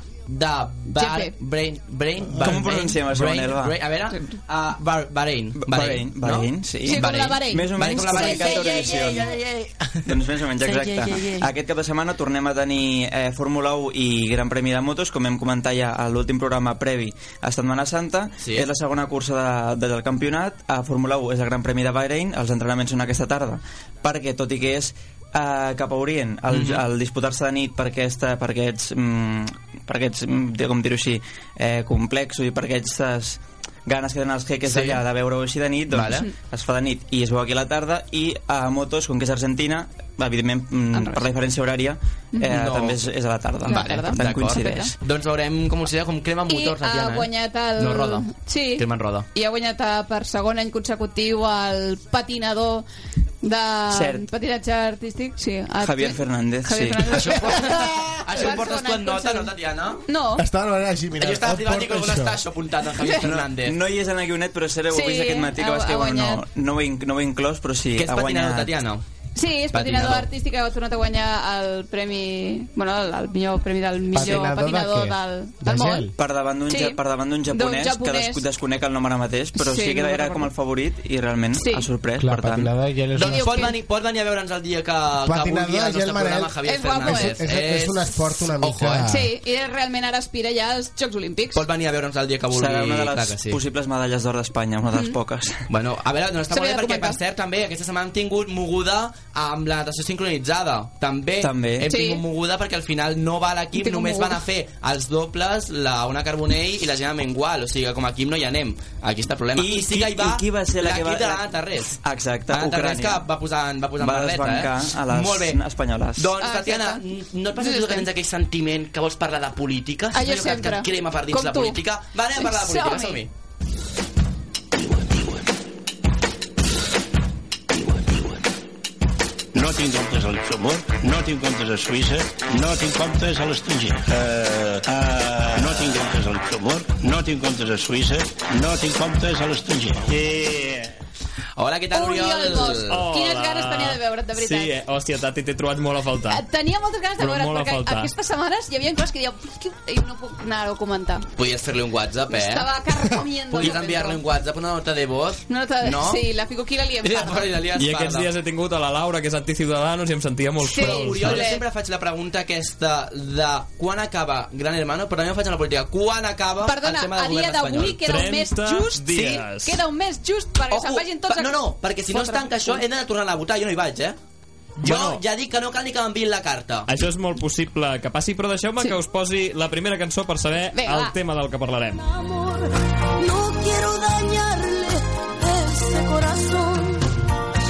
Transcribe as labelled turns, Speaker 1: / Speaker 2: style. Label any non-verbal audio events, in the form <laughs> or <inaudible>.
Speaker 1: de Bar,
Speaker 2: Jefe.
Speaker 1: Brain, Brain,
Speaker 2: Com ho
Speaker 1: Bahrain,
Speaker 2: pronunciem, això,
Speaker 1: Brain,
Speaker 2: Manel, va?
Speaker 1: Brain, a veure, uh, Bar, Bahrain,
Speaker 2: Bahrain, Bahrain, sí. Sí, com la Bahrain. Més o menys
Speaker 1: com la Bahrain,
Speaker 2: com la Bahrain, sí, sí, sí, <laughs> Doncs més o menys,
Speaker 1: Sí,
Speaker 2: exacte.
Speaker 1: sí, sí, sí.
Speaker 2: Aquest cap de setmana tornem a tenir eh, Fórmula 1 i Gran Premi de Motos, com hem comentat ja a l'últim programa previ a Setmana Santa.
Speaker 1: Sí.
Speaker 2: És la segona cursa de, de, del campionat. A Fórmula 1 és el Gran Premi de Bahrein, els entrenaments són aquesta tarda, perquè tot i que és eh, cap a Orient, el,
Speaker 1: Mhm.
Speaker 2: el disputar-se de nit per, aquesta, per aquests, mm, per aquests mm, de- com dir-ho així, eh, complexos i per aquestes ganes que tenen els jeques
Speaker 1: Sí.
Speaker 2: sí. allà de veure-ho així de nit, doncs
Speaker 1: Vale.
Speaker 2: vale. es fa de nit i es veu aquí a la tarda i a motos, com que és Argentina evidentment, mm, per la diferència horària eh,
Speaker 3: Mm-hmm.
Speaker 1: No.
Speaker 2: també és, és a la tarda
Speaker 1: Vale,
Speaker 2: per tant
Speaker 1: d'acord.
Speaker 2: coincideix
Speaker 1: Doncs veurem com considera com crema
Speaker 3: I
Speaker 1: motors, la
Speaker 3: ha
Speaker 1: Tiana. eh?
Speaker 3: guanyat el...
Speaker 1: No roda.
Speaker 3: Sí.
Speaker 1: Crema en roda.
Speaker 3: I ha guanyat eh, per segon any consecutiu el patinador de
Speaker 2: Cert.
Speaker 3: patinatge artístic. Sí, a-
Speaker 2: Javier Fernández,
Speaker 3: Javier
Speaker 2: sí. <laughs>
Speaker 3: Fernández.
Speaker 2: Això
Speaker 1: Això ho portes tu en nota, no, Tatiana?
Speaker 3: No.
Speaker 4: Estava mirant així, mira.
Speaker 1: Jo estava
Speaker 4: on
Speaker 1: arribant i
Speaker 4: porto
Speaker 1: com
Speaker 4: això?
Speaker 1: està això apuntat en Javier Fernández.
Speaker 2: No, no hi és en el guionet, però seré, ho
Speaker 3: Sí,
Speaker 2: he vist aquest matí que
Speaker 3: ha-
Speaker 2: vas que
Speaker 3: ha
Speaker 2: bueno, no, no, ho he, inc- no ho he inclòs, però sí,
Speaker 1: Que és
Speaker 2: ha
Speaker 1: patinador,
Speaker 2: guanyat.
Speaker 1: Tatiana.
Speaker 3: Sí, és patinador,
Speaker 2: Patinador.
Speaker 3: artístic que ha tornat a guanyar el premi... Bueno, el, el millor premi del millor
Speaker 2: Patinador de
Speaker 3: patinador,
Speaker 2: què?
Speaker 3: del, del món.
Speaker 2: Per davant d'un
Speaker 3: Sí.
Speaker 2: sí. per davant d'un japonès,
Speaker 3: D'un japonès.
Speaker 2: que des, desconec el nom ara mateix, però
Speaker 3: Sí,
Speaker 2: sí, que
Speaker 3: no
Speaker 2: era,
Speaker 3: me'n
Speaker 2: era com el favorit i realment
Speaker 3: Sí.
Speaker 2: ha sorprès,
Speaker 4: Clar,
Speaker 2: per tant.
Speaker 4: patinador ja és
Speaker 1: Doncs pot venir, pot venir a veure'ns el dia que, que
Speaker 4: Patinador
Speaker 1: vulgui
Speaker 4: i
Speaker 1: al
Speaker 4: el
Speaker 1: nostre
Speaker 4: Manel.
Speaker 1: programa Javier
Speaker 3: És guapo,
Speaker 1: Fernández.
Speaker 2: eh?
Speaker 4: És, és, és un esport una mica...
Speaker 1: Ojo, eh?
Speaker 3: Sí, i realment ara aspira ja als Jocs Olímpics.
Speaker 1: Pot venir a veure'ns el dia que vulgui.
Speaker 2: Serà una de
Speaker 1: clar
Speaker 2: les
Speaker 1: que sí.
Speaker 2: possibles medalles d'or d'Espanya, una de les
Speaker 1: Mhm.
Speaker 2: poques.
Speaker 1: Bueno, a veure, no està molt bé
Speaker 3: S'havia de
Speaker 1: perquè, per
Speaker 3: comentar.
Speaker 1: cert, també aquesta setmana hem tingut moguda amb la natació sincronitzada. També,
Speaker 2: També.
Speaker 1: hem
Speaker 2: Sí.
Speaker 1: tingut moguda perquè al final no va l'equip,
Speaker 2: Hem tingut
Speaker 1: només
Speaker 2: moguda.
Speaker 1: van a fer els dobles la Una Carbonell i la Gemma Mengual. O sigui que com a equip no hi anem. Aquí està el problema.
Speaker 2: I
Speaker 1: sí que hi
Speaker 2: qui-
Speaker 1: va
Speaker 2: i qui va ser la que va-
Speaker 1: l'equip de l'Anna Tarrés.
Speaker 2: Exacte,
Speaker 1: Anna Tarrés que
Speaker 2: Ucrània.
Speaker 1: va posar, en- va posar en
Speaker 2: Va
Speaker 1: barreta, eh?
Speaker 2: desbancar a les
Speaker 1: Molt bé.
Speaker 2: espanyoles.
Speaker 1: Doncs,
Speaker 3: Ah,
Speaker 1: Tatiana, no et passa
Speaker 3: Sí,
Speaker 1: tu que
Speaker 3: sí.
Speaker 1: tens aquell sentiment que vols parlar de política?
Speaker 3: Ah, jo
Speaker 1: Saps allò que-
Speaker 3: sempre.
Speaker 1: Que et crema per dins
Speaker 3: Com
Speaker 1: la
Speaker 3: tu.
Speaker 1: política? Va, anem a parlar de política,
Speaker 3: Som-hi.
Speaker 1: som-hi.
Speaker 5: No tinc comptes a Luxemburg, no tinc comptes a Suïssa, no tinc comptes a l'estranger.
Speaker 1: Eh,
Speaker 5: Uh, uh, no tinc comptes a Luxemburg, no tinc comptes a Suïssa, no tinc comptes a l'estranger.
Speaker 1: Eh,
Speaker 5: Yeah.
Speaker 1: Hola, què tal,
Speaker 3: Oriol
Speaker 1: Oriol?
Speaker 3: Bosch. Quines ganes tenia de veure't, de Eh, veritat.
Speaker 6: Sí, eh? hòstia, Tati, t'he trobat molt a faltar.
Speaker 3: Tenia moltes ganes de
Speaker 6: Però
Speaker 3: veure't,
Speaker 6: molt a
Speaker 3: perquè
Speaker 6: faltar.
Speaker 3: aquestes setmanes hi havia coses que deia "Pues que i no puc anar-ho a comentar.
Speaker 1: Podies fer-li un WhatsApp, eh?
Speaker 3: Estava carcomiendo.
Speaker 1: Podies enviar-li un WhatsApp, una nota de voz.
Speaker 3: No, te...
Speaker 6: No?
Speaker 3: Sí, la fico aquí i la
Speaker 6: <laughs>
Speaker 3: liem.
Speaker 6: I aquests dies he tingut a la Laura, que és anti-Ciudadanos, i em sentia molt
Speaker 1: Sí,
Speaker 6: prou.
Speaker 1: però, Oriol, jo sempre faig la pregunta aquesta de quan acaba Gran Hermano, però també ho faig a la política. Quan acaba
Speaker 3: Perdona,
Speaker 1: el tema
Speaker 3: a
Speaker 1: del
Speaker 3: dia
Speaker 1: govern
Speaker 3: d'avui
Speaker 1: espanyol?
Speaker 3: queda un mes just. Sí, queda un mes just perquè
Speaker 1: Ojo,
Speaker 3: se'n vagin tots...
Speaker 1: pa- no, no, perquè si no es tanca això, he d'anar tornant a votar, jo no hi vaig, eh? Jo ja dic que no cal ni que m'enviïn la carta.
Speaker 6: Això és molt possible que passi, però deixeu-me que us posi la primera cançó per saber
Speaker 1: Vinga,
Speaker 6: el
Speaker 1: va.
Speaker 6: tema del que parlarem.
Speaker 7: No quiero dañarle ese corazón.